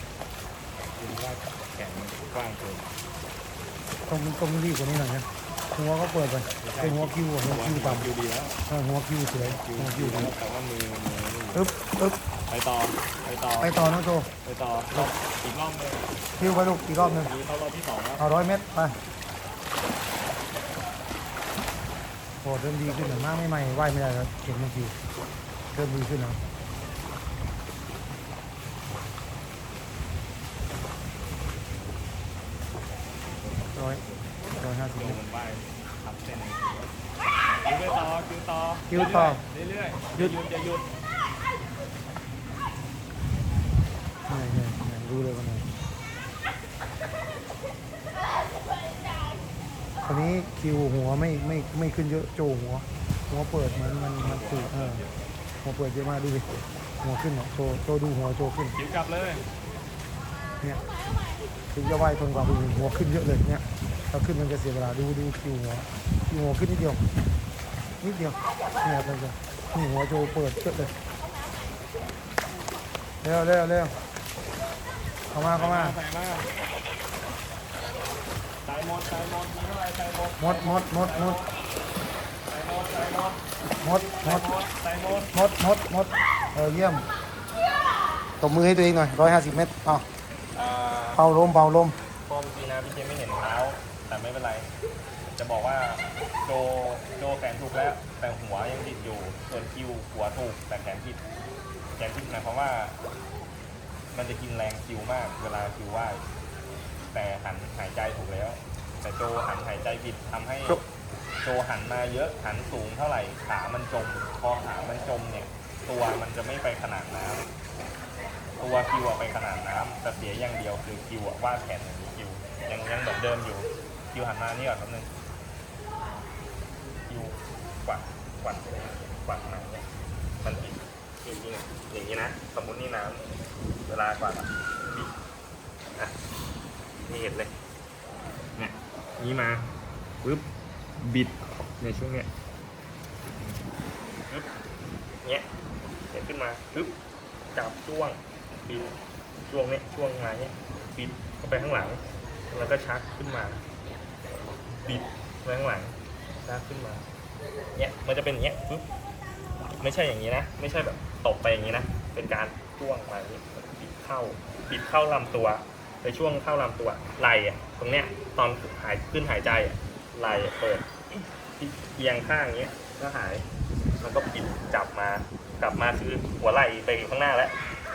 คือว่าแขนมันกว้างเกินต้องต้องรีบกว่านี้หน่อยนะหัวก็เปิดไปเป็นหัวคิวอะหัวคิวต่ำคิวดีแล้วเออหัวคิวสวยคิวหัวคิคิววดีแล้วแต่ว่ามือมือนี่อึ๊บอึ๊บไปต่อไปต่อไปต่อน้องโจไปต่อรอบอีกรอบหนึงคิวไปลูกอีกรอบหนึ่งมีเข้ารอบที่สองแล้วเอาร้อยเมตรไปโอ้เริ่มดีขึ้นแต่มากไม่ใหม่ไหวไม่ได้แล้วเก่งเมื่อกี้เริ่มดีขึ้นแล้ว ร้อยร้อยห้าสิบโยเมตรมันไหวทับเส้นคิวไปต่อคิวต่อคิวต่อเรื่อยๆหยุเรื่อยดๆจะหยุดจะหยุดเหนื่อยเหนื่อยเหนื่อยรู้เลยว่าเหนื่อยคราวนี้คิวหัวไม่ไม่ไม่ขึ้นเยอะโจหัว หัวเปิดมันมันมันสูงเออหัวเปิดเยอะมากดูดิหัวขึ้นเนาะโจโจดูหัวโจขึ้นคิวกลับเลย เนี่ยถึงจะไหวทนกว่าดูหัวขึ้นเยอะเลยเนี่ยถ้าขึ้นมันจะเสียเวลาดูดูคิวหัวคิวหัวขึ้นนิดเดียวนิดเดียวเนี่ยมันจะนี่หัวโจเปิดเยอะเลยเร็วเร็วเร็วเข้ามาเข้ามาใส่มาใส่หมดใส่หมดมีเท่าไรใส่หมดหมดหมดหมดหมดใส่หมดหมดหมดหมใส่ดหมดหมดหมดหมดเออเยี่ยมตบมือให้ตัวเองหน่อยร้อยห้าสิบเมตรอาอ่า เป่าลมเป่าลมก็เมื่อกี้นะพี่เจมไม่เห็นเท้าแต่ไม่เป็นไร จะบอกว่าโจโจแขนถูกแล้ว แต่หัวยังผิดอยู่ ส่วนคิวหัวถูกแต่แขนผิดแขนผิดหมายความว่า มันจะกินแรงคิวมาก เวลาคิวว่ายแต่หันหายใจถูกแล้ว แต่โจหันหายใจผิดทำให้โจโจหันมาเยอะหันสูงเท่าไหร่ขามันจม พอขามันจมเนี่ย ตัวมันจะไม่ไปขนาดน้ำ ตัวคิวอะไปขนาดน้ำแต่เสียอย่างเดียวคือคิวอะวาดแขนอย่างนี้คิวยังยังเหมือนเดิมอยู่คิวหันมานี่ก่อนแป๊บนึงคิวกวัดกวัดกวัดหนังเนี่ยมันผิดจริงๆอย่างนี้นะ สมมตินี่น้ำเวลากวัดอะบิดอะนี่เห็นเลยเนี่ยนี้มาปึ๊บบิดในช่วงเนี้ยปึ๊บเนี้ยเห็นขึ้นมาปึ๊บจับช่วง บิดช่วงเนี้ยช่วงมาเนี้ยบิดเข้าไปข้างหลัง แล้วก็ชักขึ้นมาบิดไปข้างหลังชักขึ้นมาเนี้ยมันจะเป็นอย่างเงี้ยปึ๊บไม่ใช่อย่างนี้นะ ไม่ใช่แบบตกไปอย่างนี้นะ เป็นการจ้วงมาอย่างนี้บิดเข้าบิดเข้าลำตัวในช่วงเข้าลำตัวไหล่ตรงเนี้ยตอนหายขึ้นหายใจไหล่เปิดเอียงข้างเงี้ยก็หายแล้วก็บิดจับมากลับมาคือหัวไหล่ไปอยู่ข้างหน้าแล้ว